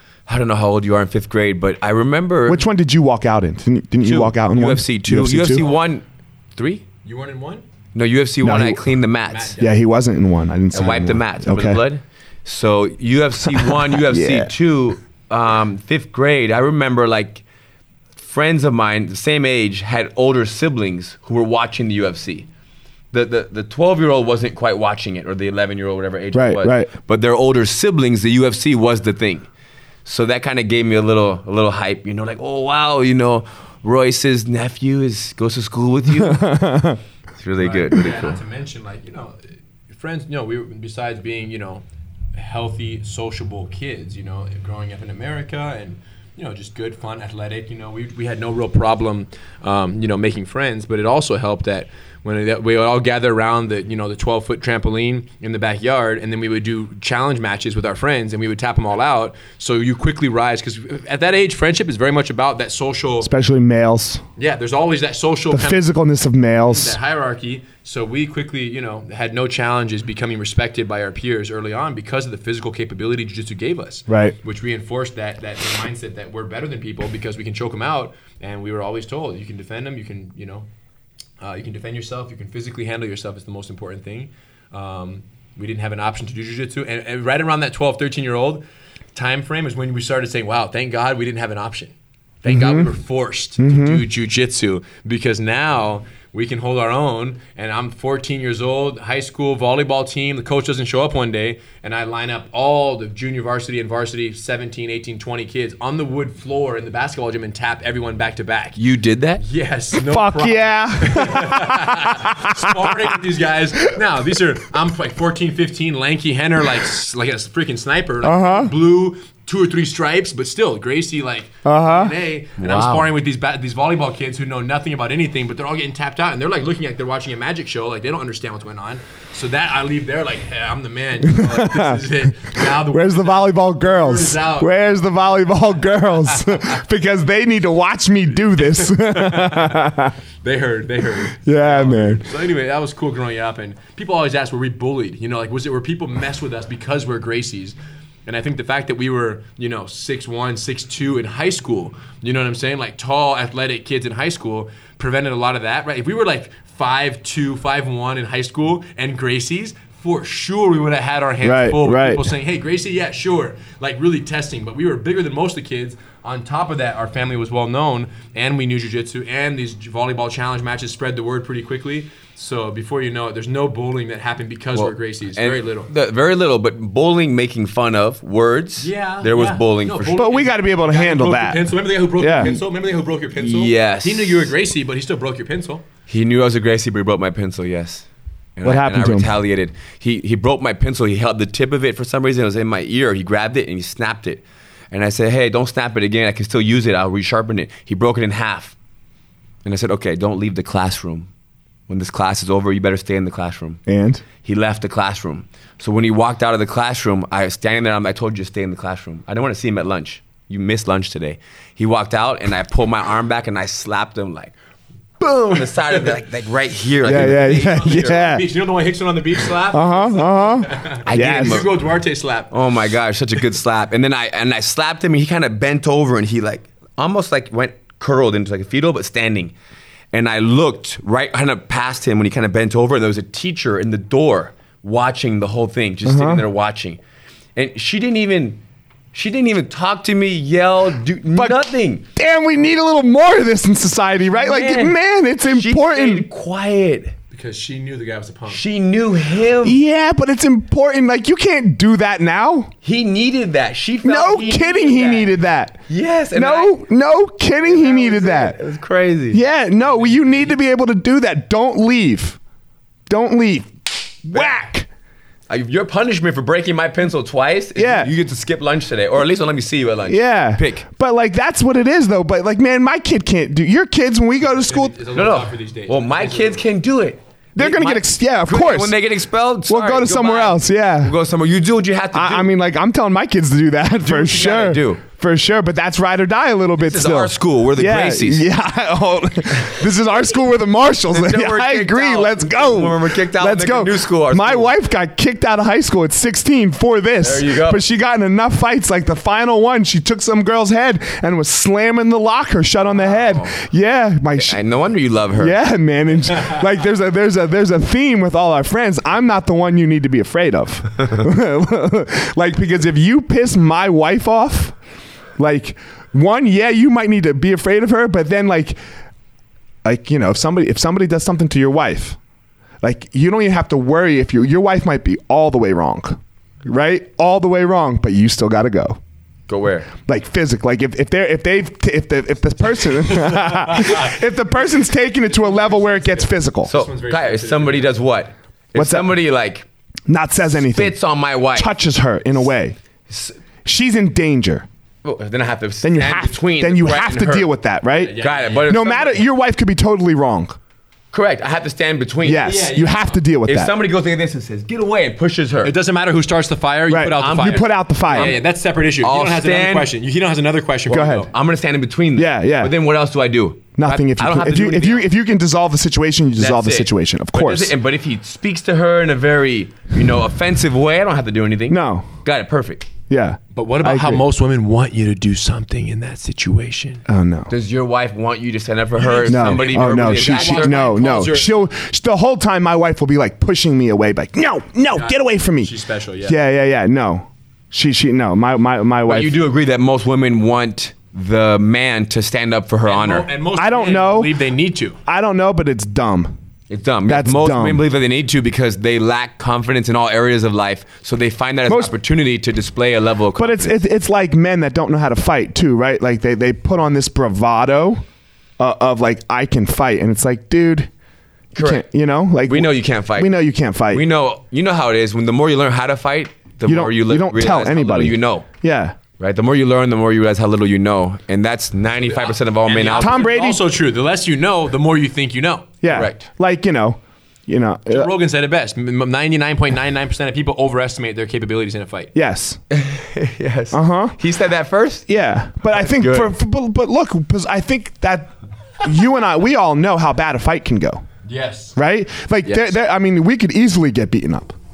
I don't know how old you are in fifth grade, but I remember. Which one did you walk out in? Didn't, didn't you Two. walk out in one? UFC 2. UFC, 1, 3? You weren't in one. No, UFC 1, he- I cleaned the mats. Yeah, he wasn't in one. I didn't. see and him wipe in the one. mats with blood. So UFC one, UFC Yeah. two, um, fifth grade. I remember like friends of mine, the same age, had older siblings who were watching the UFC. The the the twelve year old wasn't quite watching it, or the eleven year old, whatever age Right, it was. right. But their older siblings, the UFC was the thing. So that kind of gave me a little a little hype, you know, like oh wow, you know, Royce's nephew is goes to school with you. it's really good, really Yeah, cool. Not to mention, like you know, friends. You know, we were, besides being you know healthy, sociable kids. You know, growing up in America and you know just good, fun, athletic. You know, we, we had no real problem. Um, you know, making friends, but it also helped that when that we would all gather around the you know the twelve foot trampoline in the backyard, and then we would do challenge matches with our friends, and we would tap them all out. So you quickly rise because at that age, friendship is very much about that social. especially males. Yeah, there's always that social. The kind of- physicalness of males. that hierarchy. So we quickly, you know, had no challenges becoming respected by our peers early on because of the physical capability jiu-jitsu gave us. Right. Which reinforced that that mindset that we're better than people because we can choke them out. And we were always told you can defend them, you can, you know, uh, you can defend yourself, you can physically handle yourself is the most important thing. Um, we didn't have an option to do jiu-jitsu. And, and right around that 12, 13 year old time frame is when we started saying, wow, thank God we didn't have an option. Thank God we were forced to do jujitsu because now we can hold our own. And I'm 14 years old, high school volleyball team. The coach doesn't show up one day, and I line up all the junior varsity and varsity 17, 18, 20 kids on the wood floor in the basketball gym and tap everyone back to back. You did that? Yes, no Fuck problem. yeah! Sparring with these guys. Now these are I'm like 14, 15, lanky Henner, like s- like a freaking sniper, like blue, two or three stripes, but still Gracie like uh-huh. DNA. And I'm Wow. sparring with these ba- these volleyball kids who know nothing about anything, but they're all getting tapped out, and they're like looking like they're watching a magic show, like they don't understand what's going on. So that I leave there like hey, I'm the man. you know, like, this is it. Now the Where's the volleyball Word girls? is out. Where's the volleyball girls? because they need to watch me do this. they heard they heard. yeah, man. So anyway, that was cool growing up, and people always ask, were we bullied? You know, like was it were people mess with us because we're Gracies? And I think the fact that we were, you know, 6'1", 6'2", in high school, you know what I'm saying, like tall, athletic kids in high school, prevented a lot of that, right? If we were like 5'2", 5'1", in high school and Gracies, for sure we would have had our hands Right, full with right. people saying, "Hey, Gracie, yeah, sure," like really testing. But we were bigger than most of the kids. On top of that, our family was well known, and we knew jujitsu. And these volleyball challenge matches spread the word pretty quickly. So before you know it, there's no bullying that happened because we're And Gracies. Very little. the- very little, but bullying, making fun of words. Yeah, There was yeah. bullying No, for bullying- sure. But we got to be able to Guy who handle broke your that. Pencil. Remember the guy who broke Yeah. your pencil? Remember the guy who broke your pencil? Yes. He knew you were Gracie, but he still broke your pencil. He knew I was a Gracie, but he broke my pencil. Yes. And What I, happened and I to him? retaliated. He he broke my pencil. He held the tip of it for some reason. It was in my ear. He grabbed it and he snapped it. And I said, "Hey, don't snap it again. I can still use it. I'll resharpen it." He broke it in half. And I said, "Okay, don't leave the classroom. When this class is over, you better stay in the classroom." And He left the classroom. So when he walked out of the classroom, I was standing there. I'm, I told you to stay in the classroom. I didn't want to see him at lunch. You missed lunch today. He walked out, and I pulled my arm back and I slapped him like, boom, the side of the, like, like right here. like yeah, in the yeah, face. yeah, yeah. Beach, you know the one Hickson on the beach slap? Uh huh. Uh huh. I Yes. gave him a, Hugo Duarte slap. oh my gosh, such a good slap. And then I and I slapped him, and he kind of bent over, and he like almost like went curled into like a fetal, but standing. And I looked right kind of past him when he kind of bent over, and there was a teacher in the door watching the whole thing, just Uh-huh. sitting there watching. And she didn't even she didn't even talk to me, yell, do nothing. Damn, we need a little more of this in society, right? Like, man, it's She stayed important. quiet. Because she knew the guy was a punk. She knew him. Yeah, but it's important. Like, you can't do that now. He needed that. She felt No he kidding, he needed that. Yes, and no, no kidding, he needed that. It was crazy. Yeah, no, you need to be able to do that. Don't leave. Don't leave. Whack. Uh, Your punishment for breaking my pencil twice is Yeah. you get to skip lunch today, or at least don't let me see you at lunch. Yeah. Pick. But like that's what it is though. But like man, my kid can't do. Your kids when we go to school, It's a No, little tough for these no. days. Well, my kids can do it. They're They- gonna my- get ex- yeah, of Good. course. When they get expelled, We'll sorry, go to somewhere goodbye. else, yeah. We'll go somewhere. You do what you have to do. I, I mean like I'm telling my kids to do that for what you sure. gotta do. For sure, but that's ride or die a little bit this is still. our school. We're the yeah, Gracies. yeah. Oh, this is our school. We're the Marshalls. Until we're I kicked agree. out. Let's go. When we're kicked out, Let's we'll go. make a new school our My school. wife got kicked out of high school at 16 for this. There you go. But she got in enough fights. Like the final one, she took some girl's head and was slamming the locker shut on the head. Yeah, my. sh- And no wonder you love her. yeah, man. And sh- like, there's a there's a there's a theme with all our friends. I'm not the one you need to be afraid of. like, because if you piss my wife off, like, one, yeah, you might need to be afraid of her, but then like, like you know, if somebody if somebody does something to your wife, like you don't even have to worry if your your wife might be all the way wrong, right? All the way wrong, but you still got to go Go where? like physic like if, if they're if they've if the if the person if the person's taking it to a level where it gets physical So, one's very Kai, if sensitive. somebody does what? If What's that? somebody like not says anything fits on my wife, touches her in a way she's in danger oh, then I have to. then you stand have between. then the you threat have and to her. deal with that right yeah. Got it. But if no somebody- matter your wife could be totally wrong Correct. I have to stand between. yes yeah. you have to deal with If that somebody goes like this and says, "Get away," and pushes her, It doesn't matter who starts the fire. You right put out the Um, fire. you put out the fire Yeah, yeah, that's a separate issue. I'll He don't has another stand- question. He don't has another question. Go for you, ahead. though. I'm gonna stand in between. Them. Yeah, yeah. But then what else do I do? nothing I, if you I don't can- have if to you do if you anything. if you can dissolve the situation you dissolve the That's it. situation of But does course it- and- But, if he speaks to her in a very, you know, offensive way, I don't have to do anything. No. Got it. Perfect. yeah But what about I how agree. most women want you to do something in that situation? Uh, oh no Does your wife want you to stand up for her? if No, Somebody oh no, verbally she, attacks she her? no, no. calls her- She'll sh- the whole time my wife will be like pushing me away, like no, no, get away from me. She's special, yeah. yeah, yeah, yeah. No, she, she, no. My, my, my But wife. you do agree that most women want the man to stand up for her honor. And most I don't men know. Believe they need to. I don't know, but it's dumb. it's dumb. That's most dumb. women believe that they need to because they lack confidence in all areas of life, so they find that as Most- an opportunity to display a level of. But it's, it's it's like men that don't know how to fight too, right? Like they they put on this bravado uh, of like I can fight, and it's like, dude, you, can't, Correct. you know, like We know you can't fight. We know you can't fight. We know. You know how it is. When the more you learn how to fight, the you more don't you, le- you don't realize tell how little anybody. You know. Yeah. Right? The more you learn, the more you realize how little you know. And that's 95% of all men out Tom there. Brady- Also true. The less you know, the more you think you know. Yeah. Correct. Like you know, you know. uh, Rogan said it best. Ninety-nine point nine nine percent of people overestimate their capabilities in a fight. yes. Yes. Uh Uh-huh. huh. He said that first? Yeah, but I think good. for, for but, but look, 'cause I think that you and I we all know how bad a fight can go, Yes. right? Like, Yes. there there I mean, we could easily get beaten up.